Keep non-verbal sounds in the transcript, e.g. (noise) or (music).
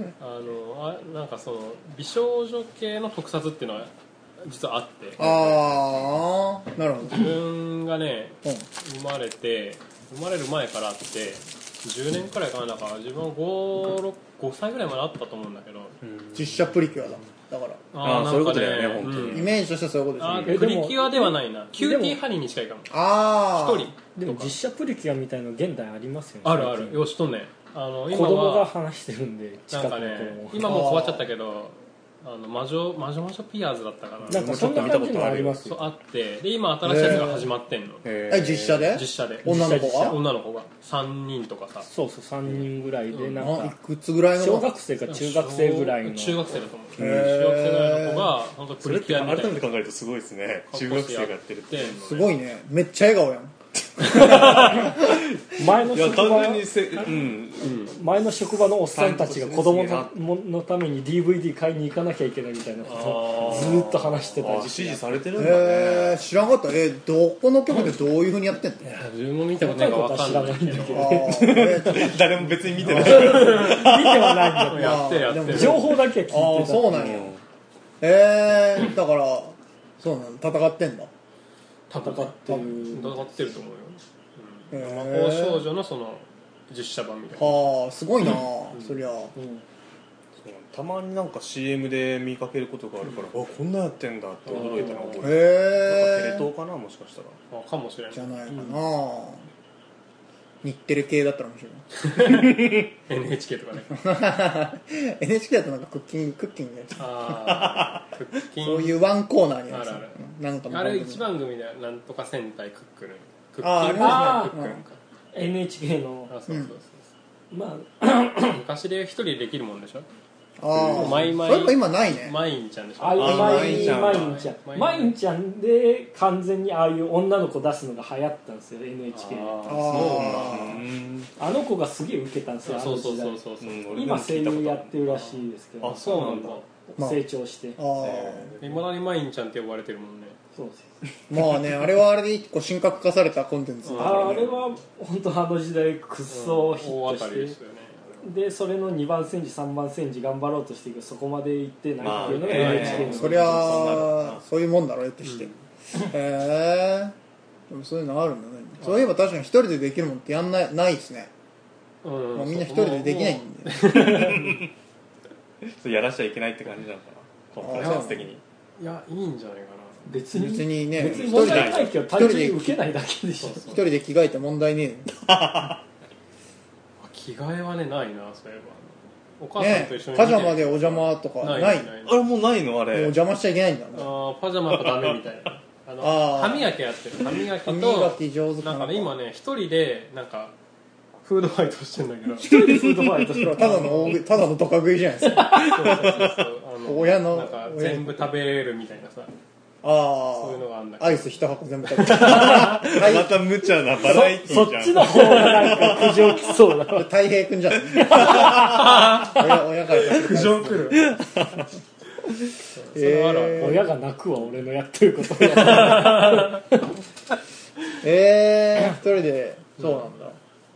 のあなんかその美少女系の特撮っていうのは実はあってああなるほど自分がねうん生まれて生まれる前からあって10年くらいかなだから自分は 5, 6 5歳ぐらいまであったと思うんだけど、実写プリキュアだだからああーそういうことだよね本当にイメージとしてはそういうことですあねープリキュアではないなキューティでーハニーに近いかもああ一人でも実写プリキュアみたいなの現代ありますよねあるある最よしとねあの近今子は供が話してるんで近なんくのか子供ね今もう変わっちゃったけどあの魔女魔女魔女ピアーズだったかななんかそんな感じもありますそうよあってで今新しいやつが始まってんの、ええ実写で実写で女の子実写が女の子が3人とかさそうそう3人ぐらいでなんあいかくつぐらいの小学生か中学生ぐらいの中学生だと思う中へ学ー生ぐらいの子が本当そプれリっキてュア改みたいなめて考えるとすごいですね中学生がやってるってすすごいいねめっちゃ笑顔やん前のいや職完場全にせ、うん、前の職場のおっさんたちが子供ののために DVD 買いに行かなきゃいけないみたいなことをずーっと話してあた支持されてるんだね、えー、知らんかったえどこの局でどういうふうにやってんの自分も見たことな若いいかこらと分かは知んらなないけいん (laughs) だどあけどーえーちょっ誰も別に見てないから見てはないんだやってるやってけるど情報だけはとあ聞いあてそうたなんやえー、だからそうなの戦ってんだ多分戦ってる戦ってると思うよへー魔法少女のその実写版みたいなはあすごいな、そりゃたまになんか CM で見かけることがあるから、あこんなやってんだって驚いたのを覚へえてるなんかテレえ東かなもしかしたらあかもしれないじゃないかな、日テレ系だったら面白い NHK とかね (laughs) な NHK だとなんかクッキングクッキングやああクッキンそういうワンコーナーにあるあさるあるなんかのあ番れ組一番組でなんとか戦隊クックルンクッあーキングあありクッますねクルンか NHK のあそうそうそうまそう昔で一人できるもんでしょああマイマイそれも今ないねマインちゃんでしょああいうあマインちゃんママイインンちちゃゃんんマインちゃんで完全にああいう女の子出すのが流行ったんですよ NHK あーあうあん、あの子がすげえウケたんですよあそのうそう時代そうそうそううん、今声優やってるらしいですけあどそうなんだまあ成長してああいまだにマインちゃんって呼ばれてるもんねそうですよまあねあれはあれで一個神格化されたコンテンツだからねあれは本当あの時代くっそヒ大ット当したりでてすよねでそれの2番戦時3番戦時頑張ろうとしていくそこまで行ってないっていうのがまあね NHK のそりゃあそういうもんだろうってして、へえでもそういうのあるんだねそういえば確かに一人でできるもんってやんないないですねうんもうみんな一人でできないもんでそうやらしちゃいけないって感じなのかなコンプライアンス的にういやいいんじゃないか別に別にね別一に人問で題提起は単純に受けないだけでしょ一人で着替えて問題ねな着替えはねないなそういえばお母えさんねと一緒えにパジャマでお邪魔とかなないいないあれもうないのあもうれ邪魔しちゃいけないんだねあーパジャマやっぱダメみたい (laughs) なあのあー歯磨きやってる歯磨き歯と磨き上手かななんかね今ね一人でなんかフードファイトしてんだけど一人でフードファイトしそれろはただの大食いただのドカ食いじゃないですかそうそうそうそうあ (laughs) 親のなんか全部食べれるみたいなさあそういうのがあんだけあどアイス一箱全部食べて (laughs) はいまた無茶なバラエティそーじゃっんちの方がなんか苦情きそうだ太平君じ (laughs) ゃん親親から苦情来るえれはあるー親が泣くわ俺のやってる (laughs) ことえー、一人でそうなんだ